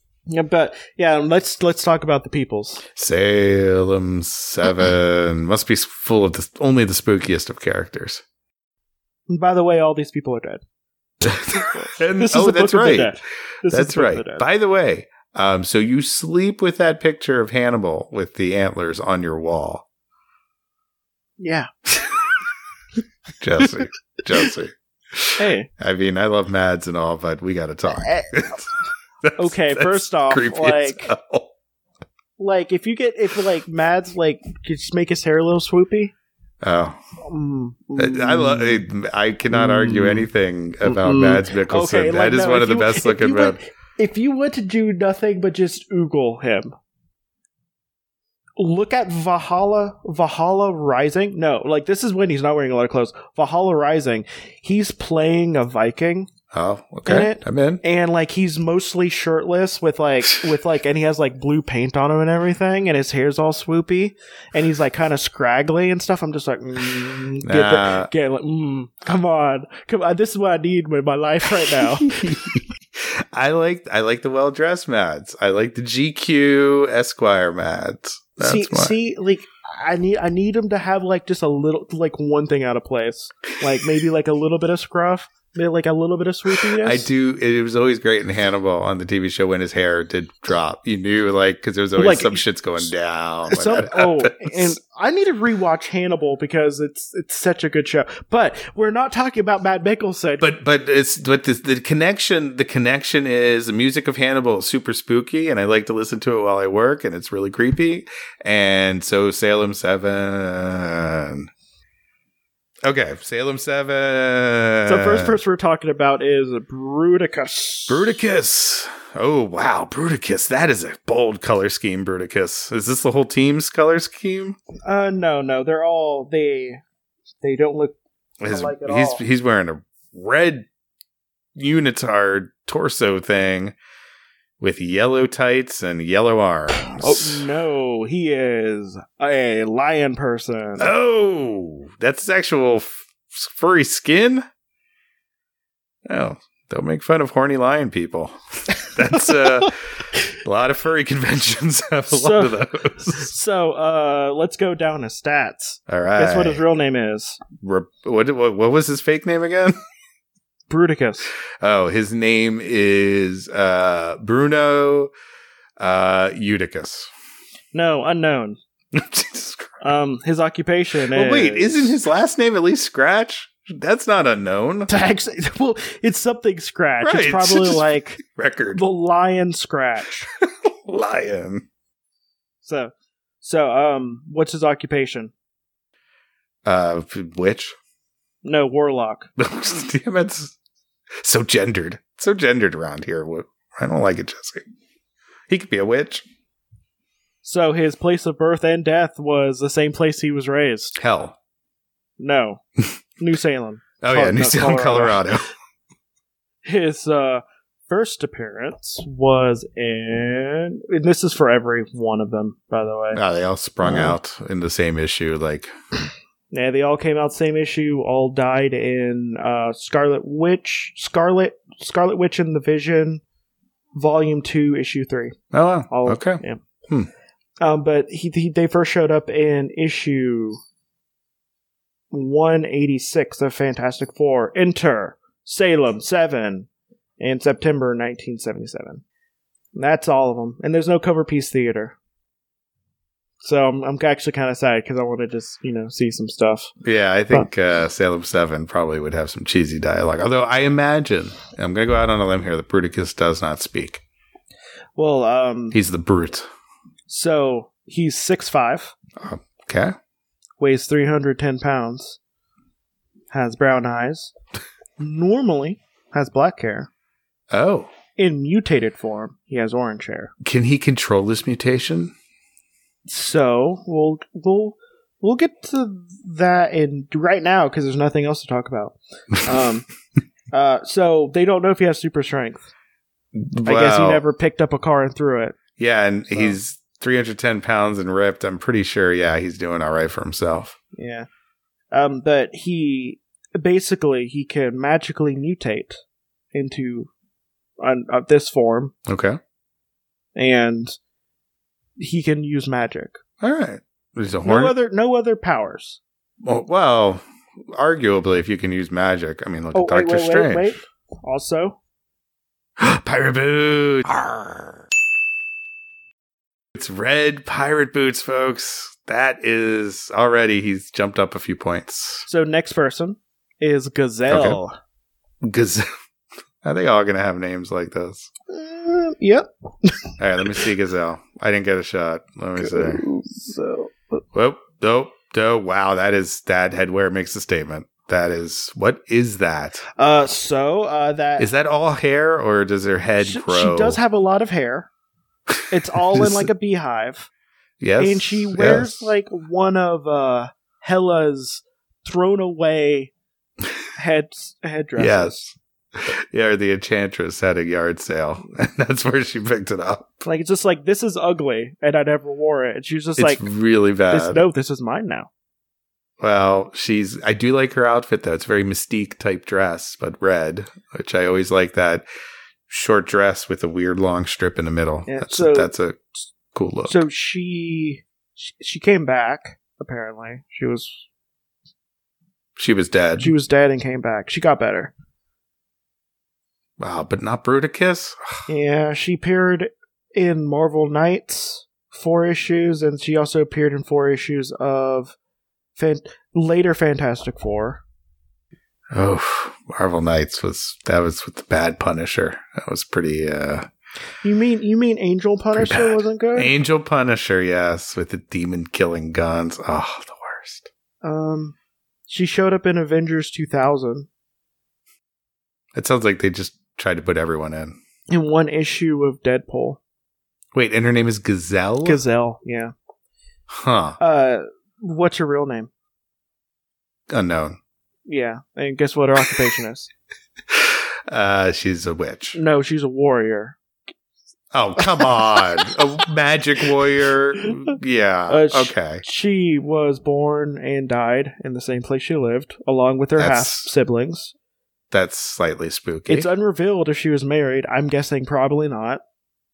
yeah, but yeah, let's let's talk about the peoples. Salem Seven must be full of the, only the spookiest of characters. And by the way, all these people are dead. And- This is oh, the that's book right. of the dead. This is that's the Book of right. the Dead. By the way, um, so you sleep with that picture of Hannibal with the antlers on your wall, yeah. Jesse. Jesse. Hey. I mean, I love Mads and all, but we got to talk. Eh, That's- Okay. that's First off, creepy as like hell. like if you get if like Mads like could just make his hair a little swoopy. oh, Mm, I love. mm. I cannot argue Mm. anything about Mm-mm. Mads Mikkelsen. Okay, like, uh, that is no, one if of the you- best if looking you went- men. If you were to do nothing but just oogle him, look at Valhalla, Valhalla Rising. No, like this is when he's not wearing a lot of clothes. Valhalla Rising, he's playing a Viking, Oh, okay, it- I'm in. and like he's mostly shirtless with like with like, and he has like blue paint on him and everything, and his hair's all swoopy, and he's like kind of scraggly and stuff. I'm just like, mm, get the- Nah. get like, mm, come on, come on. This is what I need with my life right now. I like I like the well dressed Mads. I like the GQ Esquire Mads. That's see, my- see, like I need, I need him to have like just a little, like one thing out of place, like maybe like a little bit of scruff, maybe like a little bit of swoopiness. I do. It was always great in Hannibal on the TV show when his hair did drop. You knew, like, because there was always Like, some shit's going down. when Some, that oh, happens. and I need to rewatch Hannibal because it's it's such a good show. But we're not talking about Matt Mickelson. but but it's but the, the connection the connection is the music of Hannibal is super spooky and I like to listen to it while I work and it's really creepy and so Salem Seven. Okay, Salem Seven. the first person we're talking about is Bruticus. uh, Bruticus. Oh wow, Bruticus. That is a bold color scheme, Bruticus. Is this the whole team's color scheme? Uh, no, no, they're all they they don't look His- like it he's all. he's wearing a red unitard torso thing with yellow tights and yellow arms. Oh no, he is a lion person. Oh, that's his actual f- furry skin. Oh, don't make fun of horny lion people. that's uh, a lot of furry conventions have a So- lot of those. So, uh, let's go down his stats. All right. Guess what his real name is? Re- what, what what was his fake name again? Bruticus. Oh, his name is uh, Bruno uh, Eutychus. No, unknown. Jesus Christ. Um, his occupation well, is. wait, isn't his last name at least Scratch? That's not unknown. Tax- well, it's something scratch. Right, It's probably just- like Record the lion scratch. lion. So, so um, what's his occupation? Uh, which? No, warlock. Damn, it's so gendered. So gendered around here. Wh- I don't like it, Jesse. He could be a witch. So his place of birth and death was the same place he was raised. Hell. No, New Salem. Oh, Col- yeah, New no, Salem, Colorado. Colorado. his uh, first appearance was in, and this is for every one of them, by the way. Ah, they all sprung Uh-huh. out in the same issue. Like, Yeah, they all came out same issue. All died in uh, Scarlet Witch, Scarlet Scarlet Witch and the Vision, Volume Two, Issue Three. oh, wow. All okay. Yeah. Hmm. Um, but he, he they first showed up in issue one eighty six of Fantastic Four. Enter Salem Seven in September nineteen seventy seven. That's all of them, and there's no cover piece theater. So I'm, I'm actually kind of sad because I want to just you know see some stuff. Yeah, I think uh, Salem Seven probably would have some cheesy dialogue. Although I imagine, and I'm going to go out on a limb here, that Bruticus does not speak. Well, um, He's the brute. so he's six five, Okay, weighs three hundred ten pounds, has brown eyes, normally has black hair. Oh, In mutated form, he has orange hair. can he control this mutation? So we'll we'll we'll get to that in right now because there's nothing else to talk about. Um, uh, so they don't know if he has super strength. I guess he Wow. never Oh. picked up a car and threw it. Yeah, and So- he's 310 pounds and ripped. I'm pretty sure. Yeah, he's doing all right for himself. Yeah. Um, but he basically he can magically mutate into an, uh, this form, Okay. and he can use magic. All right. There's a No hornet. other no other powers. Well- well, arguably, if you can use magic, I mean, look Oh at wait Doctor wait Strange. wait wait. Also, pirate boots. It's red pirate boots, folks. That is already he's jumped up a few points. so next person is Gazelle. Gaz- Are they all gonna have names like this? Uh, yep. All right, let me see Gazelle. I didn't get a shot. Let me see. So Whoop, dope, dope. Wow, that is that headwear makes a statement. That is what is that? uh so uh that Is that all hair or does her head she, grow? she does have a lot of hair. It's all in Just- like a beehive. yes, and she wears yes. like one of uh Hella's thrown away head headdresses. Yes. Yeah, or the enchantress had a yard sale. And that's where she picked it up. Like it's just like this is ugly and I never wore it. And she's just It's like really this bad. no, this is mine now. well, she's I do like her outfit though. It's very mystique type dress, but red, which I always like that short dress with a weird long strip in the middle. Yeah, that's so- that's a cool look. So she she- she came back, apparently. She was she was dead. she was dead and came back. She got better. Wow, but not Bruticus? Yeah, she appeared in Marvel Knights four issues, and she also appeared in four issues of fan- later Fantastic Four. Oh, Marvel Knights was that was with the bad Punisher. That was pretty uh You mean you mean Angel Punisher bad. wasn't good? Angel Punisher, yes, with the demon killing guns. Oh, the worst. um, she showed up in Avengers 2000 It sounds like they just tried to put everyone in. in one issue of Deadpool. Wait, and her name is Gazelle? Gazelle, yeah. huh. Uh, what's her real name? Unknown. Yeah, and guess what her occupation is? Uh, she's a witch. No, she's a warrior. Oh, come on. a magic warrior. Yeah. Uh, sh- okay. She was born and died in the same place she lived, along with her half That's- siblings. That's slightly spooky. It's unrevealed if she was married. I'm guessing probably not.